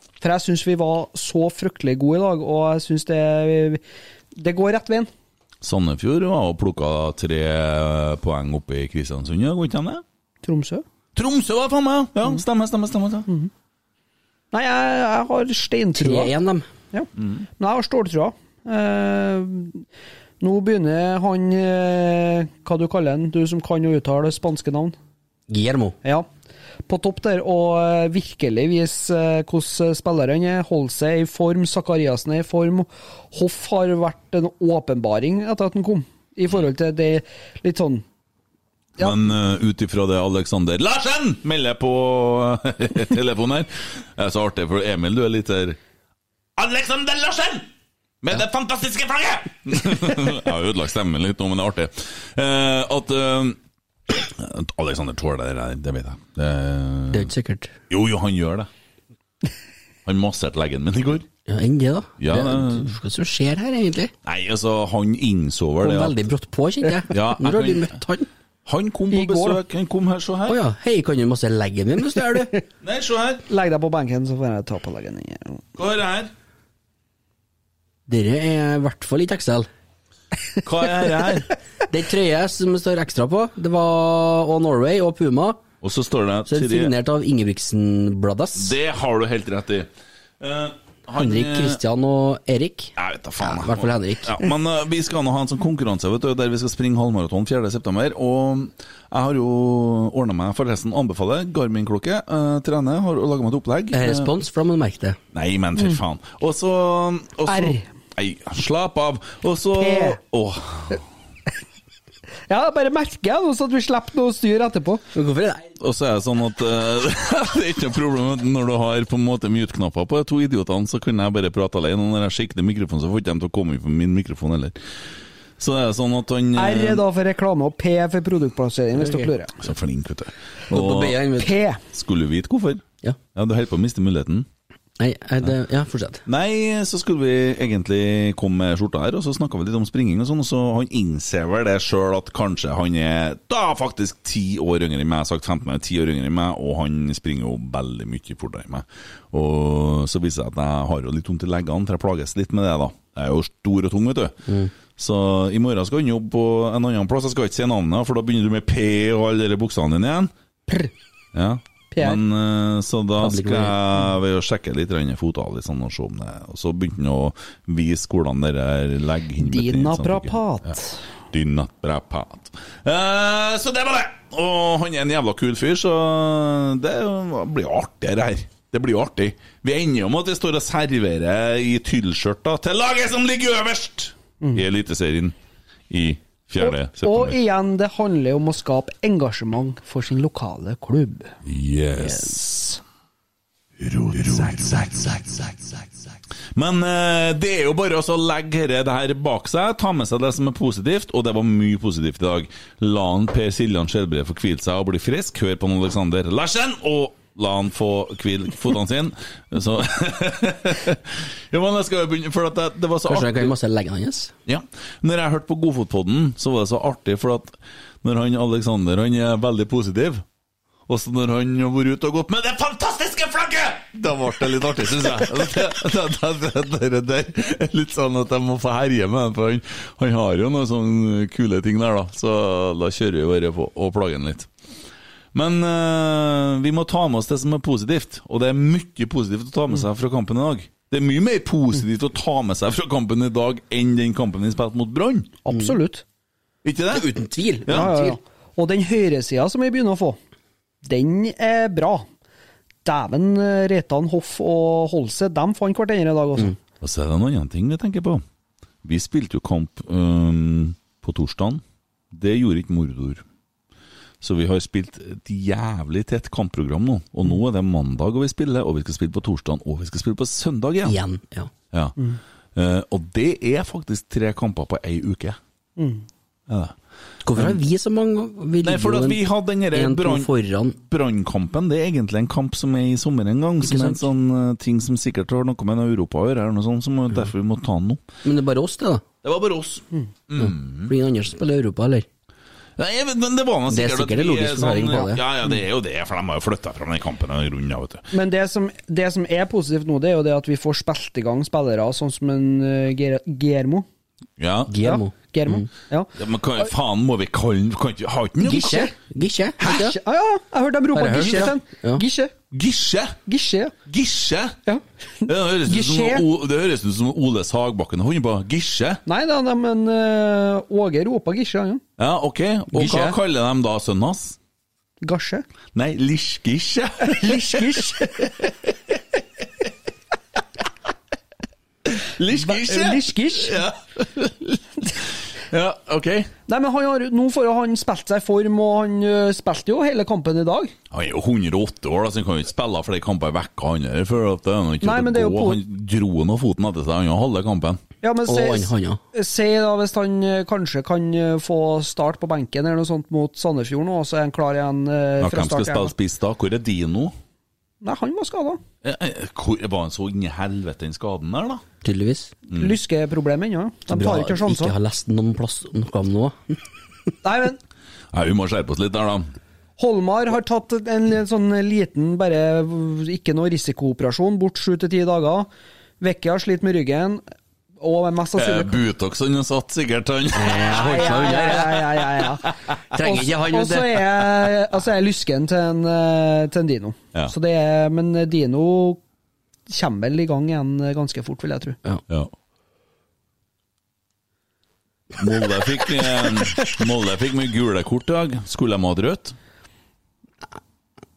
For jeg syns vi var så fryktelig gode i dag, og jeg syns det Det går rett veien. Sandefjord var og plukka tre eh, poeng oppe i Kristiansund, ja, går ikke an det? Tromsø? Tromsø var faen meg, ja. ja stemmer, stemmer, stemmer. stemmer. Nei, jeg, jeg har steintrua. 3-1 dem. Ja. Men jeg har ståltrua. Eh, nå begynner han eh, Hva du kaller han, du som kan å uttale spanske navn? Guillermo. Ja. På topp der, og eh, virkelig vise eh, hvordan spillerne er. Holde seg i form. Sakariassen er i form. Hoff har vært en åpenbaring etter at han kom, i forhold til det litt sånn Men uh, ut ifra det Alexander Larsen melder på eh, telefonen her Det er så artig, for Emil, du er litt her Alexander Larsen! Med det fantastiske flagget! Jeg har ødelagt stemmen litt nå, men det er artig. Eh, at eh, at Alexander tåler det, der, det vet jeg. Det Det, er ikke sikkert. jo, jo, han gjør det. Han masserte leggen min i går. Ja, Enn det, da. Ja, det, det- hva er det som skjer her, egentlig? Nei, altså, han innså vel Kom det. veldig at- brått på, kjenner jeg. Ja, jeg Når kan- har du møtt han? Han kom på I går, da. besøk, han kom her, så Å her. ja. Hei, kan du masse leggen min, hvis du gjør det? Nei, se her. Legg deg på benken, så får jeg ta på leggen din. Hva er det her? Dere er i hvert fall ikke XL. Hva er det her? Det er trøye som det står ekstra på. Det var All Norway og Puma. Og så står det Så er det Siri- signert av Ingebrigtsen Bladas. Det har du helt rett i. Eh, han- Henrik, Kristian og Erik. Jeg vet da faen. Ja, jeg. i hvert fall Henrik. Ja, men eh, vi skal nå ha en sånn konkurranse vet du, der vi skal springe halvmaraton 4.9. Og jeg har jo ordna meg, forresten anbefaler Garmin-klokke. Uh, trener, har laga meg et opplegg. Eh, Eh, Respons, for da må du merke det. Nei, men Mm. for faen. Og så og så- R. Nei, slapp av. Og så P. Åh, Ja, bare merker jeg nå, så at vi slipper noe styr etterpå. Men hvorfor er det Og så er det sånn at eh, det er ikke noe problem at når du har på en måte mute-knapper på de to idiotene, så kunne jeg bare prate alene. Og når jeg skikter mikrofonen, så får ikke de til å komme inn på min mikrofon heller. Så er det sånn at han eh, R er da for reklame, og P er for produktplassering, hvis dere lurer. Så flink, vet du. Gå på Og B-en, vet du. P. skulle du vite hvorfor? Ja. Ja, du holder på å miste muligheten. Nei, er det, ja, fortsett. Nei, så skulle vi egentlig komme med skjorta her, og så snakka vi litt om springing og sånn, og så han innser vel det sjøl at kanskje han er da faktisk ti år yngre enn meg, jeg har sagt 15 år, ti år yngre enn meg, og han springer jo veldig mye fortere enn meg. Og så viser det seg at jeg har jo litt vondt i leggene, for jeg plages litt med det, da. Jeg er jo stor og tung, vet du. Så i morgen skal han jobbe på en annen plass, jeg skal ikke si navnet, for da begynner du med P og alle de buksene dine igjen. Prr. Ja. PR. Men eh, Så da Public skal jeg ved å sjekke litt grann fotavlig sånn, og se om det Og så begynte han å vise hvordan det der legger inn sånn Dinaprapat. Dinaprapat. Eh, så det var det! Og han er en jævla kul fyr, så det blir jo artigere her. Det blir jo artig. Vi ender jo med at vi står og serverer i tyllskjørta til laget som ligger øverst i Eliteserien i fjerde Mm. Og september. igjen, det handler om å skape engasjement for sin lokale klubb. Yes. Men eh, det er jo bare også å legge dette- det her bak seg, ta med seg det som er positivt, og det var mye positivt i dag. La han Per Siljan Skjelbre få hvile seg og bli frisk, hør på han Alexander Larsen, og la han få hvile fotene sine. Så Jo, men jeg skal jo begynne, for at det, det var så Kanskje artig. jeg kan masse leggen hans? Ja. Når jeg hørte på Godfotpodden, så var det så artig, for at når han Alexander han er veldig positiv, og så når han har vært ute og gått med det fantastiske flagget, da ble det litt artig, syns jeg. Det, det, det, det, det der er litt sånn at jeg må få herje med den, for han, han har jo noen sånne kule ting der, da. Så da kjører vi bare på og plager han litt. Men eh, vi må ta med oss det som er positivt, og det er mye positivt å ta med seg fra kampen i dag. Det er mye mer positivt å ta med seg fra kampen i dag enn den kampen vi spilte mot Brann. Absolutt. Ikke det? Uten tvil. Ja, Mm. Ja, ja, ja. Og den høyresida som vi begynner å få, den er bra. Dæven, eh, Reitan, Hoff og Holse, de fant hverandre i dag også. Og så er det en annen ting vi tenker på. Vi spilte jo kamp øhm, på torsdagen. Det gjorde ikke Mordor. Så vi har spilt et jævlig tett kampprogram nå. Og nå er det mandag og vi spiller, og vi skal spille på torsdagen, og vi skal spille på søndag igjen. Igjen, ja. Ja. Mm. Eh, og det er faktisk tre kamper på ei uke. Mm. Ja. Hvorfor har vi så mange? Nei, Vi ligger for jo at en- vi hadde den derre en, to brann- foran. Brannkampen det er egentlig en kamp som er i sommer en gang, som er en sånn eh, ting som sikkert har noe med Europa å gjøre, eller noe sånt, som er derfor vi må ta den nå. Men det er bare oss, det, da. Mm. Det var bare oss. Blir ingen andre som spiller i Europa, eller? Nei, men- men det var nå Det er sikkert at sikkert en vi sånn, logisk forklaring på det. Ja, ja, det er jo det, for de har jo flytta fra den kampen av grunnen, ja, vet du. Men det som, det som er positivt nå, det er jo det at vi får spilt i gang spillere, sånn som en eh, Ger Germo. Ja. Guillermo. Ja, Germo. Mm. Ja. Ja, men hva faen må vi kalle den? Kan ikke- Har ikke den Gisje. Gisje. Hæ? Ja, ja, jeg hørte dem rope Bare hørt, Gisje. ja. Sten. Ja. Gisje. Gisje! Gisje, ja. Gisje! Ja. Ja, Det høres ut som, Gisje. O- det høres ut som Ole Sagbakken og hun på Gisje. Nei da, da, men eh, Åge ropa Gisje, han. Ja. Ja, ok. Og hva Gisje. kaller de da sønnen hans? Gasje. Nei, Lish-Gisje. Lish-gisje. Lish-Gisje! Lish-gish. Ja, ok. Nei, men han har, nå får jo han spilt seg i form, og han eh, spilte jo hele kampen i dag. Han er jo 108 år, da, så han kan jo ikke spille flere kamper i vekka. Han er for at det er noe ikke Nei, til men å det er jo gå. på- Han dro nå foten etter seg, han har halve kampen. Ja, men Og han se, handa. se da hvis han eh, kanskje kan eh, få start på benken eller noe sånt mot Sandefjord nå, og så er han klar igjen eh, Ja, fra hvem skal start. spille igjen. spiss da? Hvor er Dino? Nei, han var skada. Eh, eh, Hvor var han så inn i helvete den skaden der, da? Tydeligvis. Lyskeproblem ennå. De Bra tar ikke ikke sjanser. har lest noen plass noe om noe. Nei, men Nei, Vi må skjerpe oss litt der, da. Holmar har tatt en sånn liten, bare ikke noe risikooperasjon, bort sju til ti dager. Vekke har slitt med ryggen, og er mest Eh, sannsynlig Butox han har satt, sikkert, han. Jeg holdt meg ja, unna. ja, jeg. ja, ja, ja. Trenger ikke han Og så er det. jeg, altså jeg er lysken til en, eh, til en Dino. Ja. Så det er, men Dino kommer vel i gang igjen ganske fort, vil jeg tro. Ja. Molde fikk, eh, Molde fikk mye gule kort i dag. Skulle de hatt rødt?